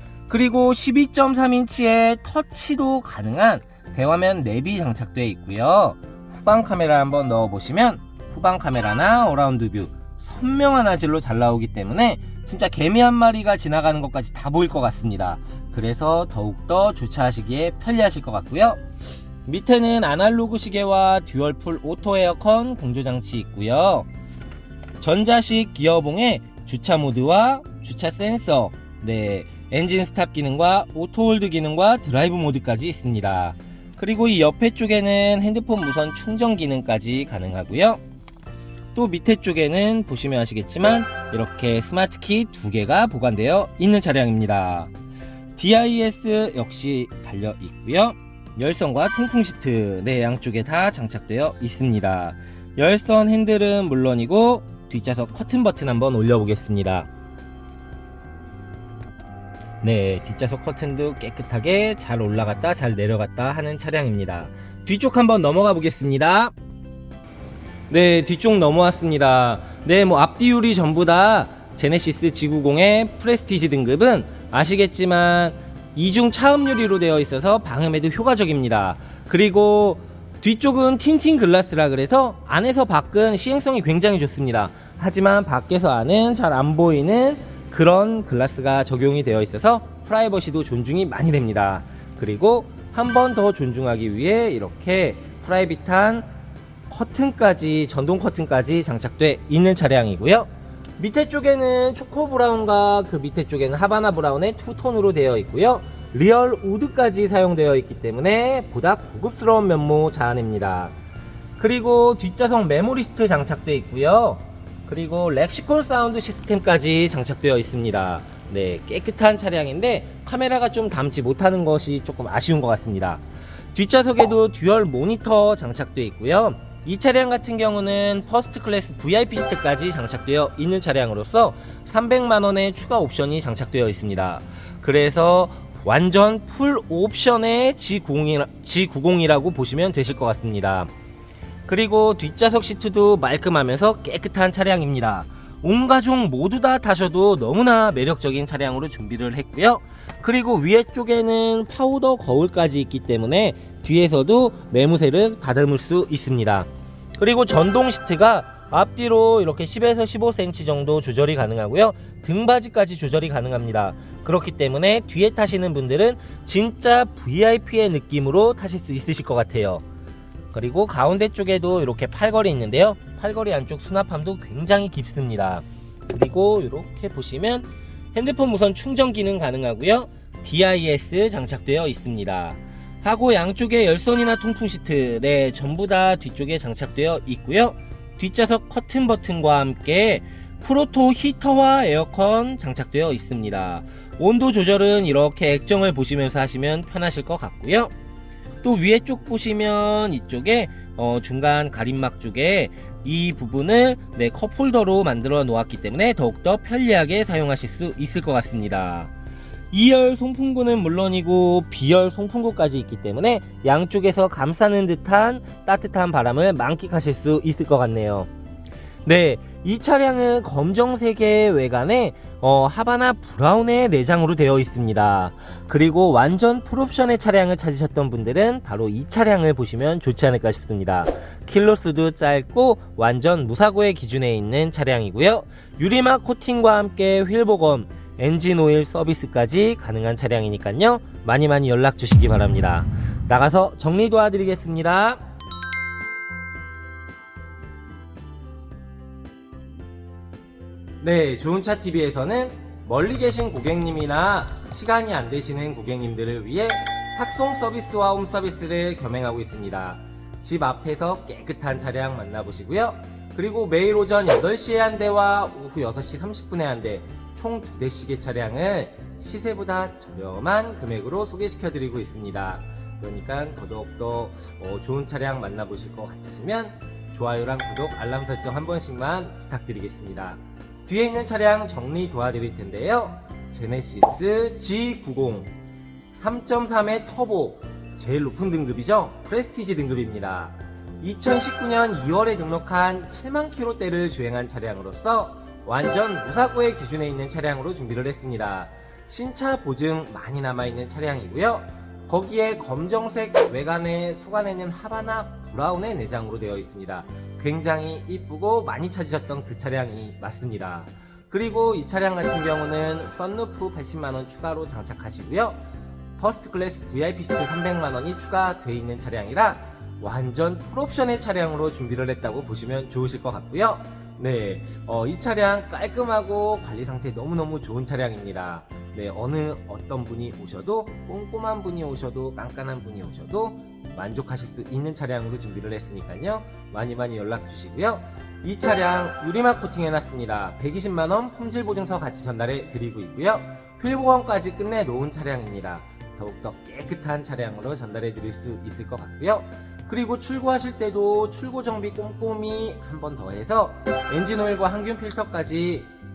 그리고 12.3인치의 터치도 가능한 대화면 내비 장착되어 있고요. 후방 카메라 한번 넣어 보시면 후방 카메라나 어라운드 뷰 선명한 화질로 잘 나오기 때문에 진짜 개미 한 마리가 지나가는 것까지 다 보일 것 같습니다. 그래서 더욱더 주차하시기에 편리하실 것 같고요. 밑에는 아날로그 시계와 듀얼 풀 오토 에어컨 공조 장치 있고요. 전자식 기어봉에 주차 모드와 주차 센서, 네, 엔진 스탑 기능과 오토 홀드 기능과 드라이브 모드까지 있습니다. 그리고 이 옆에 쪽에는 핸드폰 무선 충전 기능까지 가능하고요. 또 밑에 쪽에는 보시면 아시겠지만 이렇게 스마트 키 두 개가 보관되어 있는 차량입니다. DIS 역시 달려 있고요. 열선과 통풍 시트 네 양쪽에 다 장착되어 있습니다. 열선 핸들은 물론이고 뒷좌석 커튼 버튼 한번 올려보겠습니다. 네, 뒷좌석 커튼도 깨끗하게 잘 올라갔다 잘 내려갔다 하는 차량입니다. 뒤쪽 한번 넘어가 보겠습니다. 네, 뒤쪽 넘어왔습니다. 네, 뭐 앞뒤율이 전부 다 제네시스 G90의 프레스티지 등급은 아시겠지만 이중 차음 유리로 되어 있어서 방음에도 효과적입니다. 그리고 뒤쪽은 틴팅 글라스라 그래서 안에서 밖은 시행성이 굉장히 좋습니다. 하지만 밖에서 안은 잘 안 보이는 그런 글라스가 적용이 되어 있어서 프라이버시도 존중이 많이 됩니다. 그리고 한 번 더 존중하기 위해 이렇게 프라이빗한 커튼까지 전동 커튼까지 장착돼 있는 차량이고요. 밑에 쪽에는 초코 브라운과 그 밑에 쪽에는 하바나 브라운의 투톤으로 되어 있고요. 리얼 우드까지 사용되어 있기 때문에 보다 고급스러운 면모 자아냅니다. 그리고 뒷좌석 메모리스트 장착되어 있고요. 그리고 렉시콘 사운드 시스템까지 장착되어 있습니다. 네, 깨끗한 차량인데 카메라가 좀 담지 못하는 것이 조금 아쉬운 것 같습니다. 뒷좌석에도 듀얼 모니터 장착되어 있고요. 이 차량 같은 경우는 퍼스트 클래스 VIP 시트까지 장착되어 있는 차량으로서 300만원의 추가 옵션이 장착되어 있습니다. 그래서 완전 풀 옵션의 G90이라, G90이라고 보시면 되실 것 같습니다. 그리고 뒷좌석 시트도 말끔하면서 깨끗한 차량입니다. 온 가족 모두 다 타셔도 너무나 매력적인 차량으로 준비를 했고요. 그리고 위에 쪽에는 파우더 거울까지 있기 때문에 뒤에서도 매무새를 다듬을 수 있습니다. 그리고 전동 시트가 앞뒤로 이렇게 10에서 15cm 정도 조절이 가능하고요. 등받이까지 조절이 가능합니다. 그렇기 때문에 뒤에 타시는 분들은 진짜 VIP의 느낌으로 타실 수 있으실 것 같아요. 그리고 가운데 쪽에도 이렇게 팔걸이 있는데요. 팔걸이 안쪽 수납함도 굉장히 깊습니다. 그리고 이렇게 보시면 핸드폰 무선 충전 기능 가능하고요. DIS 장착되어 있습니다. 하고 양쪽에 열선이나 통풍 시트 네 전부 다 뒤쪽에 장착되어 있고요. 뒷좌석 커튼 버튼과 함께 프로토 히터와 에어컨 장착되어 있습니다. 온도 조절은 이렇게 액정을 보시면서 하시면 편하실 것 같고요. 또 위에 쪽 보시면 이쪽에 어, 중간 가림막 쪽에 이 부분을 네, 컵홀더로 만들어 놓았기 때문에 더욱더 편리하게 사용하실 수 있을 것 같습니다. 2열 송풍구는 물론이고 B열 송풍구까지 있기 때문에 양쪽에서 감싸는 듯한 따뜻한 바람을 만끽하실 수 있을 것 같네요. 네, 이 차량은 검정색의 외관에 어, 하바나 브라운의 내장으로 되어 있습니다. 그리고 완전 풀옵션의 차량을 찾으셨던 분들은 바로 이 차량을 보시면 좋지 않을까 싶습니다. 킬로수도 짧고 완전 무사고의 기준에 있는 차량이고요. 유리막 코팅과 함께 휠 복원, 엔진 오일 서비스까지 가능한 차량이니까요. 많이 많이 연락 주시기 바랍니다. 나가서 정리 도와드리겠습니다. 네, 좋은차 TV에서는 멀리 계신 고객님이나 시간이 안 되시는 고객님들을 위해 탁송 서비스와 홈 서비스를 겸행하고 있습니다. 집 앞에서 깨끗한 차량 만나보시고요. 그리고 매일 오전 8시에 한 대와 오후 6시 30분에 한 대, 총 2대씩의 차량을 시세보다 저렴한 금액으로 소개시켜 드리고 있습니다. 그러니까 더더욱더 어, 좋은 차량 만나보실 것 같으시면 좋아요랑 구독, 알람 설정 한 번씩만 부탁드리겠습니다. 뒤에 있는 차량 정리 도와드릴 텐데요. 제네시스 G90 3.3의 터보 제일 높은 등급이죠. 프레스티지 등급입니다. 2019년 2월에 등록한 7만 킬로대를 주행한 차량으로서 완전 무사고의 기준에 있는 차량으로 준비를 했습니다. 신차 보증 많이 남아있는 차량이고요. 거기에 검정색 외관에 속안에는 하바나 브라운의 내장으로 되어 있습니다. 굉장히 이쁘고 많이 찾으셨던 그 차량이 맞습니다. 그리고 이 차량 같은 경우는 썬루프 80만원 추가로 장착하시고요. 퍼스트 클래스 VIP 시트 300만원이 추가되어 있는 차량이라 완전 풀옵션의 차량으로 준비를 했다고 보시면 좋으실 것 같고요. 네, 어, 이 차량 깔끔하고 관리 상태 너무너무 좋은 차량입니다. 네, 어느 어떤 분이 오셔도 꼼꼼한 분이 오셔도 깐깐한 분이 오셔도 만족하실 수 있는 차량으로 준비를 했으니까요. 많이 많이 연락 주시고요. 이 차량 유리막 코팅 해놨습니다. 120만원 품질 보증서 같이 전달해 드리고 있고요. 휠 보험까지 끝내 놓은 차량입니다. 더욱더 깨끗한 차량으로 전달해 드릴 수 있을 것 같고요. 그리고 출고하실 때도 출고 정비 꼼꼼히 한 번 더 해서 엔진 오일과 항균 필터까지